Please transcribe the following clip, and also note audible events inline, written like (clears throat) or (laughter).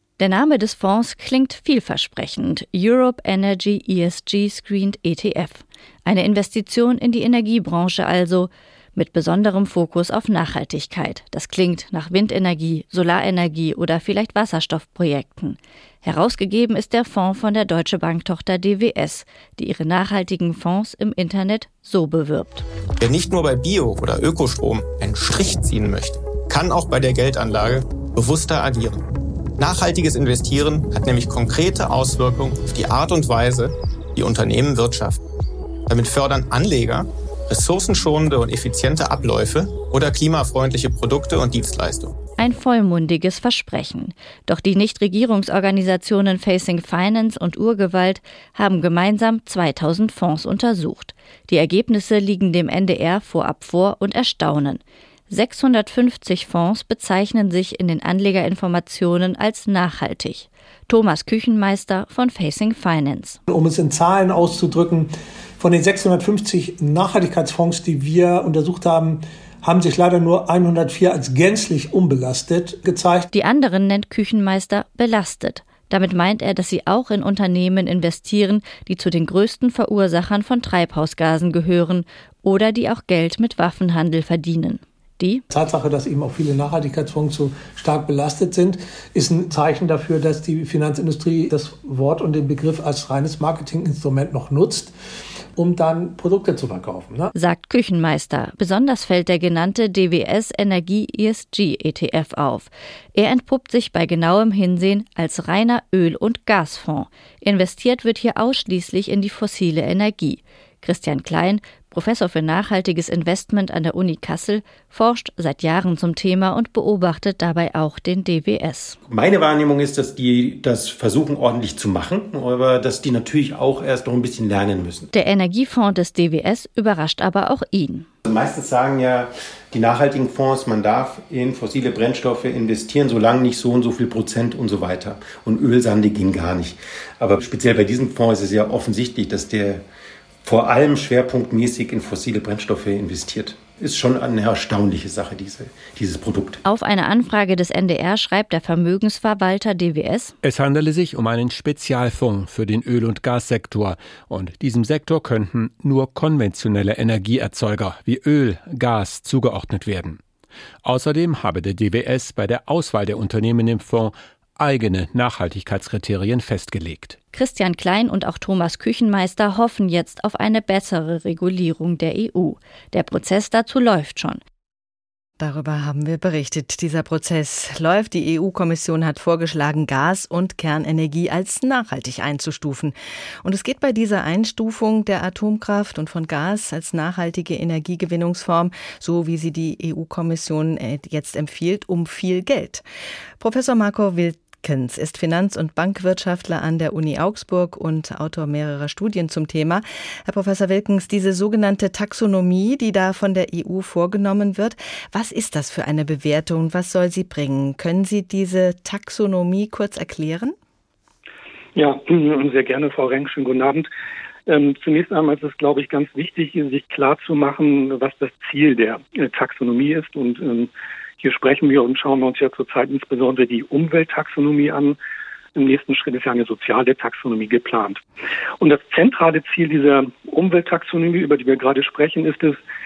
Der Name des Fonds klingt vielversprechend. Europe Energy ESG Screened ETF. Eine Investition in die Energiebranche also, mit besonderem Fokus auf Nachhaltigkeit. Das klingt nach Windenergie, Solarenergie oder vielleicht Wasserstoffprojekten. Herausgegeben ist der Fonds von der Deutsche Bank-Tochter DWS, die ihre nachhaltigen Fonds im Internet so bewirbt. Wer nicht nur bei Bio- oder Ökostrom einen Strich ziehen möchte, kann auch bei der Geldanlage bewusster agieren. Nachhaltiges Investieren hat nämlich konkrete Auswirkungen auf die Art und Weise, wie Unternehmen wirtschaften. Damit fördern Anleger ressourcenschonende und effiziente Abläufe oder klimafreundliche Produkte und Dienstleistungen. Ein vollmundiges Versprechen. Doch die Nichtregierungsorganisationen Facing Finance und Urgewalt haben gemeinsam 2000 Fonds untersucht. Die Ergebnisse liegen dem NDR vorab vor und erstaunen. 650 Fonds bezeichnen sich in den Anlegerinformationen als nachhaltig. Thomas Küchenmeister von Facing Finance. Um es in Zahlen auszudrücken, von den 650 Nachhaltigkeitsfonds, die wir untersucht haben, haben sich leider nur 104 als gänzlich unbelastet gezeigt. Die anderen nennt Küchenmeister belastet. Damit meint er, dass sie auch in Unternehmen investieren, die zu den größten Verursachern von Treibhausgasen gehören oder die auch Geld mit Waffenhandel verdienen. Die Tatsache, dass eben auch viele Nachhaltigkeitsfonds so stark belastet sind, ist ein Zeichen dafür, dass die Finanzindustrie das Wort und den Begriff als reines Marketinginstrument noch nutzt um dann Produkte zu verkaufen. Ne? Sagt Küchenmeister. Besonders fällt der genannte DWS Energie ESG ETF auf. Er entpuppt sich bei genauem Hinsehen als reiner Öl- und Gasfonds. Investiert wird hier ausschließlich in die fossile Energie. Christian Klein, Professor für nachhaltiges Investment an der Uni Kassel, forscht seit Jahren zum Thema und beobachtet dabei auch den DWS. Meine Wahrnehmung ist, dass die das versuchen ordentlich zu machen, aber dass die natürlich auch erst noch ein bisschen lernen müssen. Der Energiefonds des DWS überrascht aber auch ihn. Also meistens sagen ja die nachhaltigen Fonds, man darf in fossile Brennstoffe investieren, solange nicht so und so viel Prozent und so weiter. Und Ölsande ging gar nicht. Aber speziell bei diesem Fonds ist es ja offensichtlich, dass der vor allem schwerpunktmäßig in fossile Brennstoffe investiert. Ist schon eine erstaunliche Sache, diese, dieses Produkt. Auf eine Anfrage des NDR schreibt der Vermögensverwalter DWS, es handele sich um einen Spezialfonds für den Öl- und Gassektor. Und diesem Sektor könnten nur konventionelle Energieerzeuger wie Öl, Gas zugeordnet werden. Außerdem habe der DWS bei der Auswahl der Unternehmen im Fonds eigene Nachhaltigkeitskriterien festgelegt. Christian Klein und auch Thomas Küchenmeister hoffen jetzt auf eine bessere Regulierung der EU. Der Prozess dazu läuft schon. Darüber haben wir berichtet. Dieser Prozess läuft. Die EU-Kommission hat vorgeschlagen, Gas- und Kernenergie als nachhaltig einzustufen. Und es geht bei dieser Einstufung der Atomkraft und von Gas als nachhaltige Energiegewinnungsform, so wie sie die EU-Kommission äh, jetzt empfiehlt, um viel Geld. Professor Marco Wild Wilkens ist Finanz- und Bankwirtschaftler an der Uni Augsburg und Autor mehrerer Studien zum Thema. Herr Professor Wilkens, diese sogenannte Taxonomie, die da von der EU vorgenommen wird, was ist das für eine Bewertung? Was soll sie bringen? Können Sie diese Taxonomie kurz erklären? Ja, (clears throat) sehr gerne, Frau Renk. Schönen guten Abend. Ähm, zunächst einmal ist es, glaube ich, ganz wichtig, sich klar zu machen, was das Ziel der äh, Taxonomie ist und ähm, hier sprechen wir und schauen uns ja zurzeit insbesondere die Umwelttaxonomie an. Im nächsten Schritt ist ja eine soziale Taxonomie geplant. Und das zentrale Ziel dieser Umwelttaxonomie, über die wir gerade sprechen, ist es,